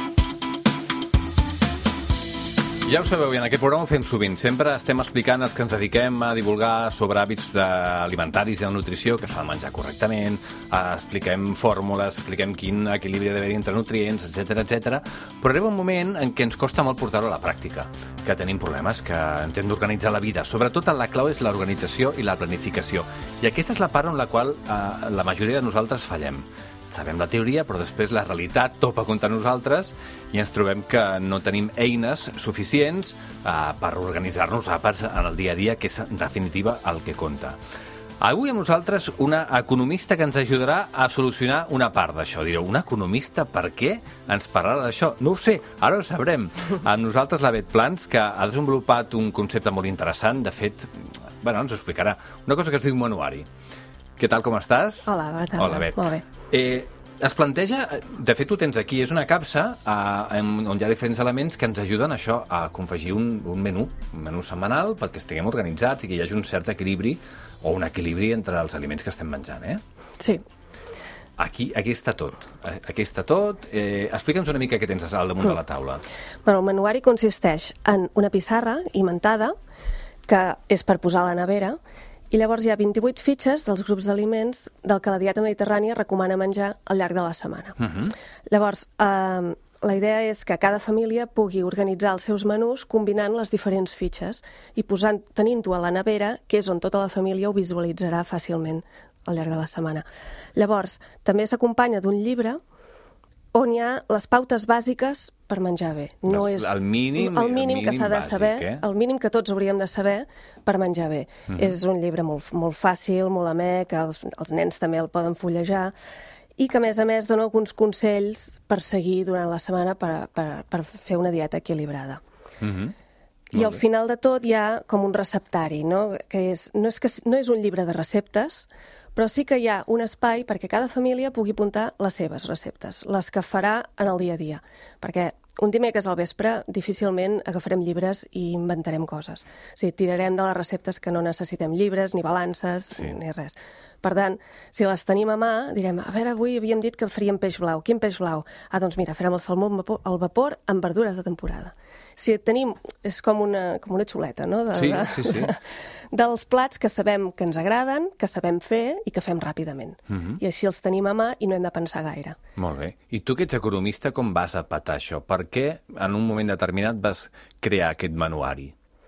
Ja ho sabeu, i en aquest programa ho fem sovint. Sempre estem explicant els que ens dediquem a divulgar sobre hàbits alimentaris i de nutrició, que s'ha de menjar correctament, eh, expliquem fórmules, expliquem quin equilibri ha d'haver entre nutrients, etc etc. Però arriba un moment en què ens costa molt portar-ho a la pràctica, que tenim problemes, que ens hem d'organitzar la vida. Sobretot la clau és l'organització i la planificació. I aquesta és la part en la qual eh, la majoria de nosaltres fallem sabem la teoria, però després la realitat topa contra nosaltres i ens trobem que no tenim eines suficients eh, per organitzar-nos àpats en el dia a dia, que és en definitiva el que compta. Avui amb nosaltres una economista que ens ajudarà a solucionar una part d'això. Direu, una economista per què ens parlarà d'això? No ho sé, ara ho sabrem. Amb nosaltres la Bet Plans, que ha desenvolupat un concepte molt interessant. De fet, bueno, ens ho explicarà. Una cosa que es diu manuari. Què tal, com estàs? Hola, bona tarda. Hola, Bet. Molt bé. Eh, es planteja, de fet ho tens aquí, és una capsa eh, on hi ha diferents elements que ens ajuden a això, a confegir un, un menú, un menú setmanal perquè estiguem organitzats i que hi hagi un cert equilibri o un equilibri entre els aliments que estem menjant, eh? Sí. Aquí, aquí està tot. Eh, Aquí està tot. Eh, Explica'ns una mica què tens al damunt de la taula. Bueno, el manuari consisteix en una pissarra imantada, que és per posar a la nevera, i llavors hi ha 28 fitxes dels grups d'aliments del que la dieta mediterrània recomana menjar al llarg de la setmana. Uh -huh. Llavors, eh, la idea és que cada família pugui organitzar els seus menús combinant les diferents fitxes i posant tenint-ho a la nevera, que és on tota la família ho visualitzarà fàcilment al llarg de la setmana. Llavors, també s'acompanya d'un llibre on hi ha les pautes bàsiques per menjar bé. No Les- és el mínim- el mínim el que s'ha de mínim saber, bàsic, eh? el mínim que tots hauríem de saber per menjar bé. És un llibre molt, molt fàcil, molt amè, que els, els nens també el poden fullejar i que, a més a més, dona alguns consells per seguir durant la setmana per, per, per fer una dieta equilibrada. Uh -huh. I al final de tot hi ha com un receptari, no? que és, no, és que, no és un llibre de receptes, però sí que hi ha un espai perquè cada família pugui apuntar les seves receptes, les que farà en el dia a dia. Perquè un dimecres al vespre difícilment agafarem llibres i inventarem coses. O sigui, tirarem de les receptes que no necessitem llibres, ni balances, Sí. ni res. Per tant, si les tenim a mà, direm, a veure, avui havíem dit que faríem peix blau. Quin peix blau? Ah, doncs mira, farem el salmó al vapor amb verdures de temporada. Si tenim, és com una, com una xuleta, no? De, Sí, sí, sí. dels plats que sabem que ens agraden, que sabem fer i que fem ràpidament. Mhm. I així els tenim a mà i no hem de pensar gaire. Molt bé. I tu que ets economista, com vas a patar això? Per què en un moment determinat vas crear aquest manuari?